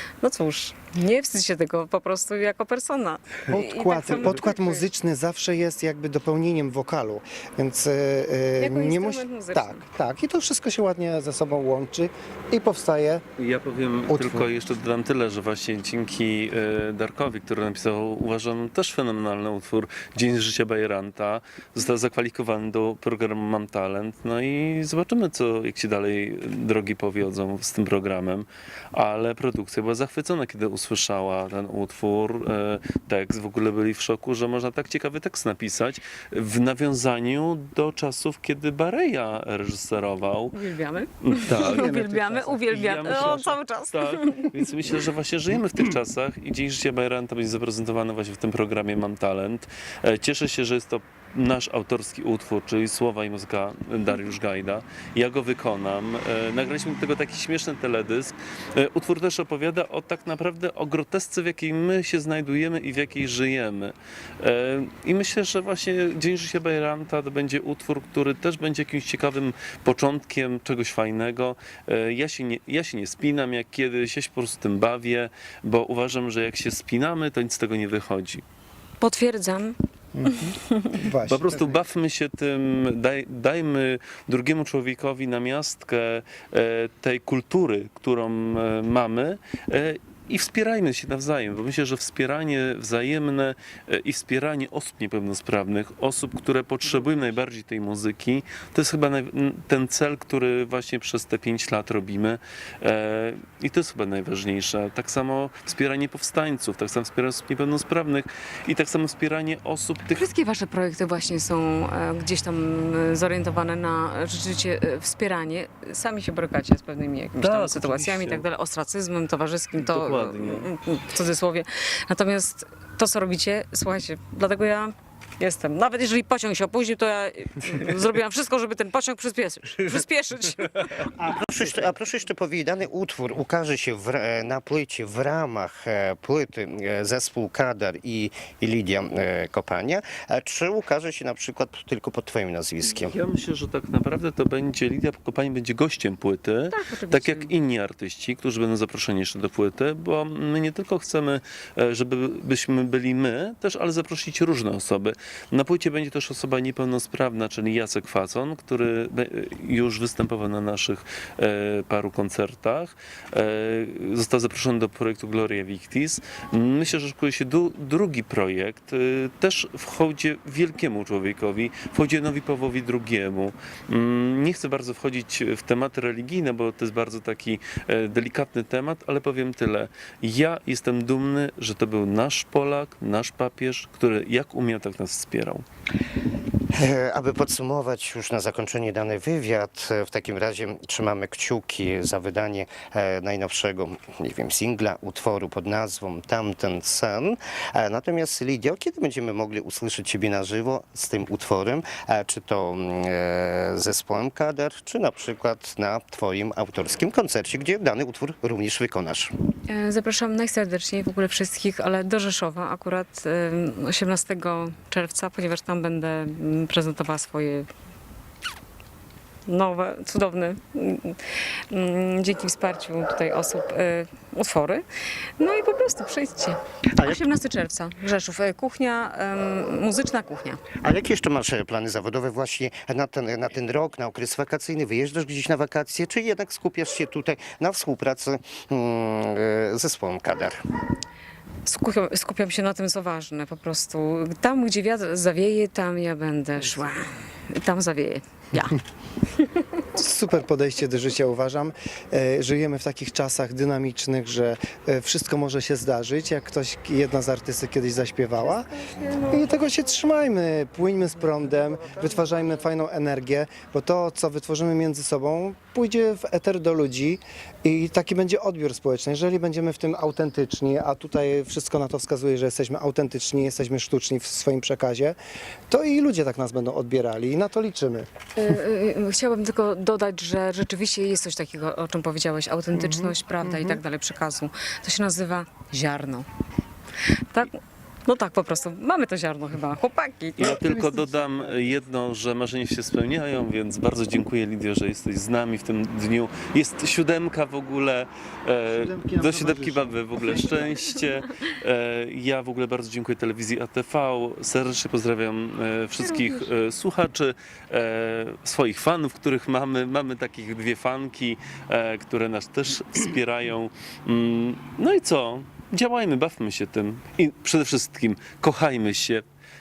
no cóż, nie wstydź się tego po prostu jako persona. I- i Podkład, tak podkład muzyczny zawsze jest jakby dopełnieniem wokalu, więc e, e, Jako nie musi. muzyczny. Tak, tak. I to wszystko się ładnie ze sobą łączy i powstaje. Ja powiem Utwór. tylko jeszcze dodam tyle, że właśnie dzięki e, Darkowi, który napisał, uważam, też fenomenalny utwór Dzień Życia Bajranta, został zakwalifikowany do programu Mam Talent. No i zobaczymy, co, jak się dalej drogi powiodzą z tym programem. Ale produkcja była zachwycona, kiedy usłyszała ten utwór, e, tekst. W ogóle byli w szoku, że można tak ciekawy tekst napisać w nawiązaniu do czasów, kiedy Bareja reżyserował. Uwielbiamy. Tak. Uwielbiamy, uwielbiamy. Ja myślę, o, że- cały czas. Tak, więc myślę, że właśnie żyjemy w tych czasach i Dzień Życia Bajranta będzie zaprezentowany właśnie w tym programie Mam Talent. E, Cieszę się, że jest to nasz autorski utwór, czyli słowa i muzyka Dariusz Gajda. Ja go wykonam. E, Nagraliśmy do tego taki śmieszny teledysk. E, Utwór też opowiada o tak naprawdę o grotesce, w jakiej my się znajdujemy i w jakiej żyjemy. E, I myślę, że właśnie Dzień Życia Bajranta to będzie utwór, który też będzie jakimś ciekawym początkiem czegoś fajnego. Ja się nie, ja się nie spinam jak kiedyś, ja się po prostu tym bawię, bo uważam, że jak się spinamy, to nic z tego nie wychodzi. Potwierdzam. Właśnie. Po prostu bawmy się tym, daj, dajmy drugiemu człowiekowi namiastkę e, tej kultury, którą e, mamy. I wspierajmy się nawzajem, bo myślę, że wspieranie wzajemne e, i wspieranie osób niepełnosprawnych, osób, które potrzebują najbardziej tej muzyki, to jest chyba ten cel, który właśnie przez te pięć lat robimy e, i to jest chyba najważniejsze. Tak samo wspieranie powstańców, tak samo wspieranie osób niepełnosprawnych i tak samo wspieranie osób tych Wszystkie wasze projekty właśnie są e, gdzieś tam zorientowane na rzeczywiście wspieranie. Sami się borykacie z pewnymi jakimiś tam Tak, sytuacjami i oczywiście. tak dalej, ostracyzmem towarzyskim, to Dokładnie. w cudzysłowie. Natomiast to, co robicie, słuchajcie, dlatego ja jestem. Nawet jeżeli pociąg się opóźnił, to ja zrobiłam wszystko, żeby ten pociąg przyspieszyć. przyspieszyć. Proszę jeszcze, a proszę jeszcze powiedzieć, dany utwór ukaże się w, ra- na płycie w ramach e, płyty e, zespół Kadar i, i Lidia e, Kopania, a czy ukaże się na przykład tylko pod twoim nazwiskiem? Ja myślę, że tak naprawdę to będzie, Lidia Kopani będzie gościem płyty, Tak, oczywiście. tak jak inni artyści, którzy będą zaproszeni jeszcze do płyty, bo my nie tylko chcemy, e, żeby byśmy byli my, też, ale zaprosić różne osoby. Na płycie będzie też osoba niepełnosprawna, czyli Jacek Facon, który już występował na naszych e, paru koncertach. E, został zaproszony do projektu Gloria Victis. Myślę, że szykuje się drugi projekt, e, też w hołdzie wielkiemu człowiekowi, w hołdzie Nowi Pawłowi II. Mm, Nie chcę bardzo wchodzić w tematy religijne, bo to jest bardzo taki delikatny temat, ale powiem tyle. Ja jestem dumny, że to był nasz Polak, nasz papież, który jak umiał, tak nas сферам. E, Aby podsumować już na zakończenie dany wywiad, e, w takim razie trzymamy kciuki za wydanie e, najnowszego, nie wiem, singla, utworu pod nazwą Tamten Sen. Natomiast Lidio, kiedy będziemy mogli usłyszeć Ciebie na żywo z tym utworem? Czy to mm, zespołem Kader, czy na przykład na Twoim autorskim koncercie, gdzie dany utwór również wykonasz? Zapraszam najserdeczniej w ogóle wszystkich, ale do Rzeszowa akurat em, 18 czerwca, ponieważ tam będę mm, prezentowała swoje nowe, cudowne, mm, dzięki wsparciu tutaj osób, e, utwory. No i po prostu przyjdźcie. A jak- 18 czerwca, Rzeszów, e, kuchnia, muzyczna kuchnia. A jakie jeszcze masz e, plany zawodowe właśnie na ten, na ten rok, na okres wakacyjny? Wyjeżdżasz gdzieś na wakacje, czy jednak skupiasz się tutaj na współpracy mm, e, z zespołem Kadar? Skupiam, skupiam się na tym, co ważne po prostu. Tam, gdzie wiatr zawieje, tam ja będę szła. Tam zawieje. Ja. super podejście do życia uważam. E, Żyjemy w takich czasach dynamicznych, że e, wszystko może się zdarzyć. Jak ktoś, jedna z artystek kiedyś zaśpiewała. I tego się trzymajmy, płyńmy z prądem, wytwarzajmy fajną energię, bo to, co wytworzymy między sobą, pójdzie w eter do ludzi i taki będzie odbiór społeczny. Jeżeli będziemy w tym autentyczni, a tutaj wszystko na to wskazuje, że jesteśmy autentyczni, jesteśmy sztuczni w swoim przekazie, to i ludzie tak nas będą odbierali i na to liczymy. Y, Chciałabym tylko dodać, że rzeczywiście jest coś takiego, o czym powiedziałeś, autentyczność, prawda i tak dalej przekazu. To się nazywa ziarno. Tak? No tak po prostu. Mamy to ziarno chyba, chłopaki. Ja tylko dodam jedno, że marzenia się spełniają, więc bardzo dziękuję Lidio, że jesteś z nami w tym dniu. Jest siódemka w ogóle, e, do siódemki mamy w ogóle szczęście. E, ja w ogóle bardzo dziękuję telewizji ATV, serdecznie pozdrawiam e, wszystkich e, słuchaczy, e, swoich fanów, których mamy. Mamy takich dwie fanki, e, które nas też wspierają. Mm, no i co? Działajmy, bawmy się tym i przede wszystkim kochajmy się